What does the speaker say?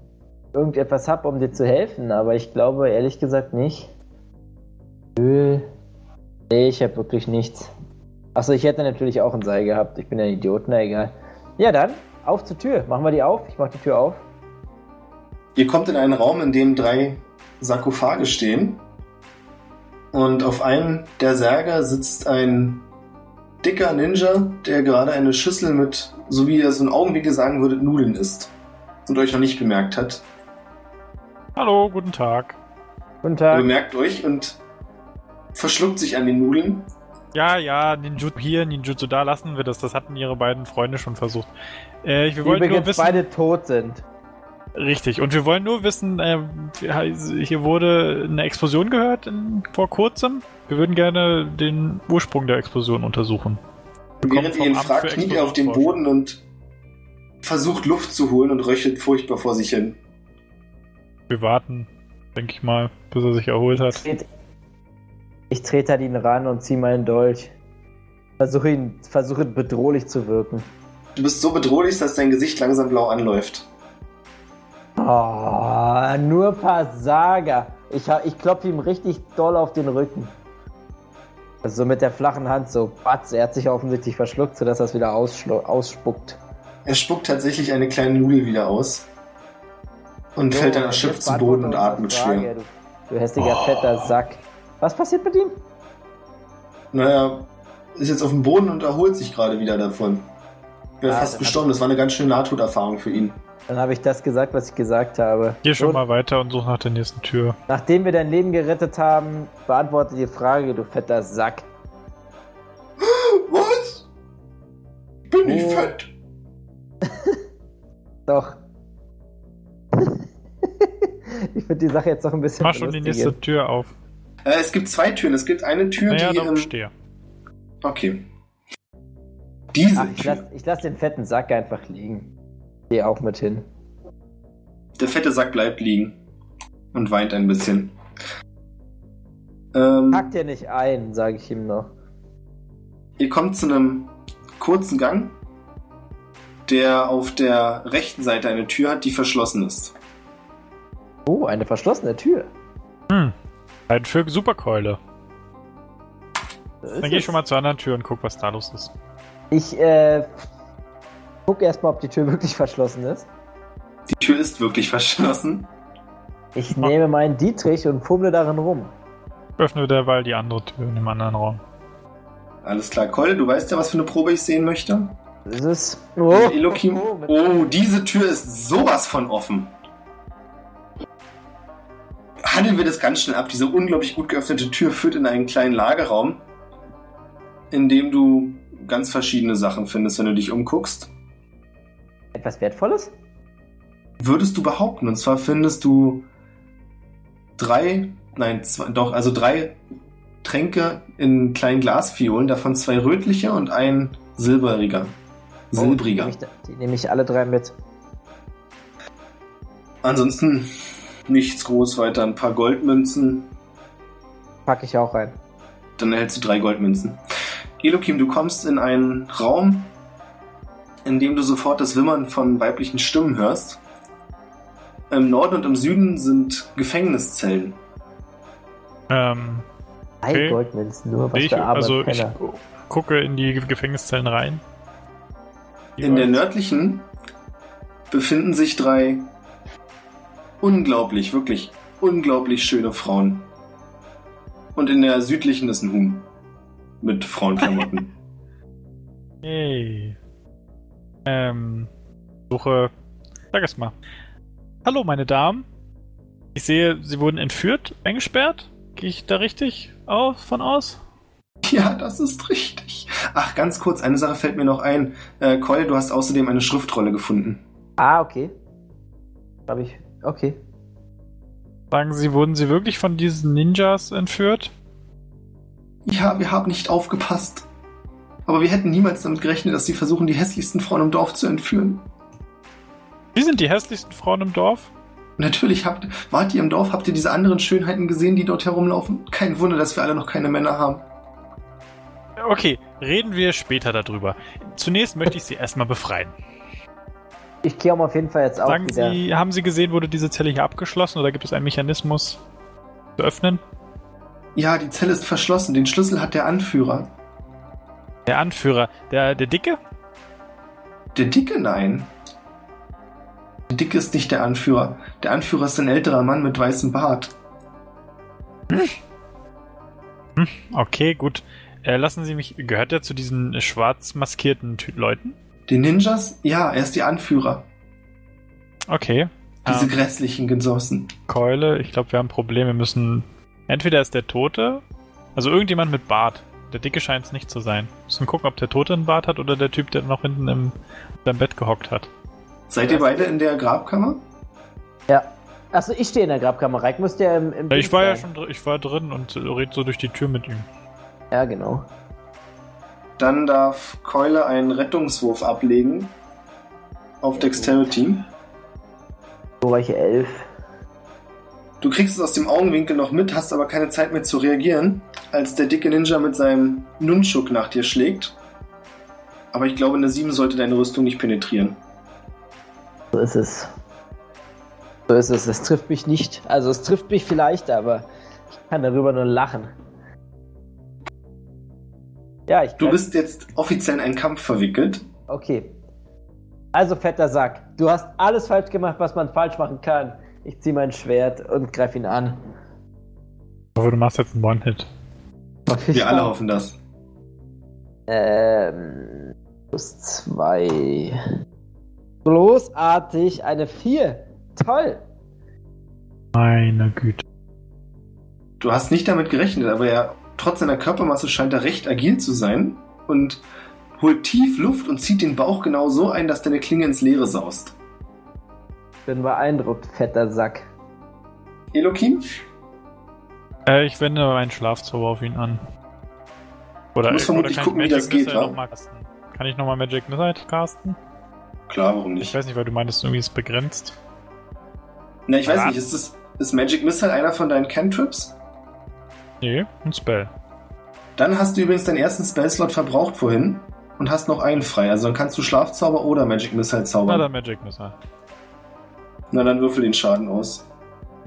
irgendetwas habe, um dir zu helfen, aber ich glaube ehrlich gesagt nicht. Öl. Nee, ich habe wirklich nichts. Achso, ich hätte natürlich auch ein Seil gehabt. Ich bin ein Idiot, na egal. Ja, dann, auf zur Tür. Machen wir die auf. Ich mache die Tür auf. Ihr kommt in einen Raum, in dem drei Sarkophage stehen. Und auf einem der Särge sitzt ein dicker Ninja, der gerade eine Schüssel mit, so wie ihr so im Augenblick sagen würdet, Nudeln isst. Und euch noch nicht bemerkt hat. Hallo, guten Tag. Guten Er Tag. bemerkt euch und verschluckt sich an den Nudeln. Ja, ja, Ninjutsu hier, Ninjutsu da, lassen wir das. Das hatten ihre beiden Freunde schon versucht. Äh, wir Die wollen nur übrigens wissen. beide tot sind. Richtig, und wir wollen nur wissen, äh, hier wurde eine Explosion gehört in, vor kurzem. Wir würden gerne den Ursprung der Explosion untersuchen. Wir kommen Während ihr vom ihn Amt für fragt, kniet ihr auf den Explosionsforschung. Boden und versucht Luft zu holen und röchelt furchtbar vor sich hin. Wir warten, denke ich mal, bis er sich erholt hat. Ich trete halt ihn ran und ziehe meinen Dolch. Versuche ihn, versuche bedrohlich zu wirken. Du bist so bedrohlich, dass dein Gesicht langsam blau anläuft. Oh, nur Versager. Ich, ha- ich klopfe ihm richtig doll auf den Rücken. Also mit der flachen Hand so, batz, er hat sich offensichtlich verschluckt, sodass er es wieder ausschlu- ausspuckt. Er spuckt tatsächlich eine kleine Nudel wieder aus und fällt dann erschöpft Jetzt halt zu Boden beantworte und unsere atmet Frage, schwer. Oh. Du, du hässlicher, fetter Sack. Was passiert mit ihm? Naja, ist jetzt auf dem Boden und erholt sich gerade wieder davon. Wäre Ah, fast dann gestorben, das war eine ganz schöne Nahtoderfahrung für ihn. Dann habe ich das gesagt, was ich gesagt habe. Geh schon Nun, mal weiter und such nach der nächsten Tür. Nachdem wir dein Leben gerettet haben, beantworte die Frage, du fetter Sack. Was? Bin ich Oh. fett? Doch. ich finde die Sache jetzt noch ein bisschen. Mach schon die belustigend. nächste Tür auf. Äh, es gibt zwei Türen. Es gibt eine Tür, Naja, die. da Ähm, stehe. okay. Diese Ach, ich Tür. lasse ich lass den fetten Sack einfach liegen. Geh auch mit hin. Der fette Sack bleibt liegen und weint ein bisschen. Ähm, Pack dir nicht ein, sage ich ihm noch. Ihr kommt zu einem kurzen Gang, der auf der rechten Seite eine Tür hat, die verschlossen ist. Oh, eine verschlossene Tür. Zeit für Superkeule. Dann Dann geh ich schon mal zur anderen Tür und guck, was da los ist. Ich äh, guck erstmal, ob die Tür wirklich verschlossen ist. Die Tür ist wirklich verschlossen. Ich nehme meinen Dietrich und fummle darin rum. Öffne derweil die andere Tür in dem anderen Raum. Alles klar, Keule, du weißt ja, was für eine Probe ich sehen möchte. Das ist. Oh, Oh, Elohim. oh, mit- oh, diese Tür ist sowas von offen. Handeln wir das ganz schnell ab. Diese unglaublich gut geöffnete Tür führt in einen kleinen Lagerraum, in dem du ganz verschiedene Sachen findest, wenn du dich umguckst. Etwas Wertvolles? würdest du behaupten. Und zwar findest du drei, nein, zwei, doch, also drei Tränke in kleinen Glasfiolen, davon zwei rötliche und ein silberiger. Silbriger. Oh, die, nehme ich, die nehme ich alle drei mit. Ansonsten nichts groß weiter, ein paar Goldmünzen, Packe ich auch rein. dann erhältst du drei Goldmünzen. Elokim, du kommst in einen Raum, in dem du sofort das Wimmern von weiblichen Stimmen hörst. Im Norden und im Süden sind Gefängniszellen. Ähm, Ein Okay. Goldmünz, nur was ich, für arme also ich Penner. gu- gucke in die Gefängniszellen rein. In der nördlichen befinden sich drei unglaublich, wirklich unglaublich schöne Frauen. Und in der südlichen ist ein Huhn. Mit Frauenklamotten. Hey. Ähm, suche. Sag es mal. Hallo, meine Damen. Ich sehe, Sie wurden entführt, eingesperrt. Gehe ich da richtig aus, von aus? ja, das ist richtig. Ach, ganz kurz, eine Sache fällt mir noch ein. Äh, Keule, du hast außerdem eine Schriftrolle gefunden. Ah, okay. Habe ich. Okay. Sagen Sie, wurden Sie wirklich von diesen Ninjas entführt? Ja, wir haben nicht aufgepasst. Aber wir hätten niemals damit gerechnet, dass sie versuchen, die hässlichsten Frauen im Dorf zu entführen. Sie sind die hässlichsten Frauen im Dorf. Natürlich habt, wart ihr im Dorf, habt ihr diese anderen Schönheiten gesehen, die dort herumlaufen? Kein Wunder, dass wir alle noch keine Männer haben. Okay, reden wir später darüber. Zunächst möchte ich Sie erstmal befreien. Ich gehe auf jeden Fall jetzt auch Sagen wieder. Sie, haben Sie gesehen, wurde diese Zelle hier abgeschlossen oder gibt es einen Mechanismus zu öffnen? Ja, die Zelle ist verschlossen, den Schlüssel hat der Anführer. Der Anführer, der, der Dicke? Der Dicke, nein. Der Dicke ist nicht der Anführer. Der Anführer ist ein älterer Mann mit weißem Bart. Okay, gut. Äh, lassen Sie mich. Gehört er zu diesen äh, schwarz maskierten Ty Leuten? Die Ninjas? Ja, er ist der Anführer. Okay. Diese Ah. Ähm, grässlichen Genossen. Keule, ich glaube, wir haben ein Problem. Wir müssen. Entweder ist der Tote, also irgendjemand mit Bart. Der Dicke scheint es nicht zu sein. Wir müssen gucken, ob der Tote einen Bart hat oder der Typ, der noch hinten im seinem Bett gehockt hat. Seid ihr beide in der Grabkammer? Ja. Achso, ich stehe in der Grabkammer. Reik muss ja im. im Ja, Dings ich war ja sein. schon dr- ich war drin und äh, red so durch die Tür mit ihm. Ja, genau. Dann darf Keule einen Rettungswurf ablegen. Auf Dexterity. So war ich elf. Du kriegst es aus dem Augenwinkel noch mit, hast aber keine Zeit mehr zu reagieren, als der dicke Ninja mit seinem Nunchuk nach dir schlägt. Aber ich glaube, eine 7 sollte deine Rüstung nicht penetrieren. So ist es. So ist es. Es trifft mich nicht. Also es trifft mich vielleicht, aber ich kann darüber nur lachen. Ja, ich Du greif- bist jetzt offiziell in einen Kampf verwickelt. Okay. Also, fetter Sack, du hast alles falsch gemacht, was man falsch machen kann. Ich ziehe mein Schwert und greife ihn an. Ich hoffe, du machst jetzt einen One-Hit. Wir alle hoffen das. Ähm, plus zwei. Großartig, eine vier. Toll. Meine Güte. Du hast nicht damit gerechnet, aber er, trotz seiner Körpermasse scheint er recht agil zu sein und holt tief Luft und zieht den Bauch genau so ein, dass deine Klinge ins Leere saust. Bin beeindruckt, fetter Sack. Elokim, Äh, ich wende meinen Schlafzauber auf ihn an. Oder, Du musst vermutlich kann ich gucken, wie das geht, Missile wa? noch mal casten? Kann ich nochmal Magic Missile casten? Klar, warum Ich weiß nicht, weil du meintest, irgendwie ist es begrenzt. Na, ich weiß Ah. nicht, ist, das, ist Magic Missile einer von deinen Cantrips? Nee, ein Spell. Dann hast du übrigens deinen ersten Spellslot verbraucht vorhin und hast noch einen frei. Also dann kannst du Schlafzauber oder Magic Missile Na zaubern. dann Magic Missile. Na dann würfel den Schaden aus.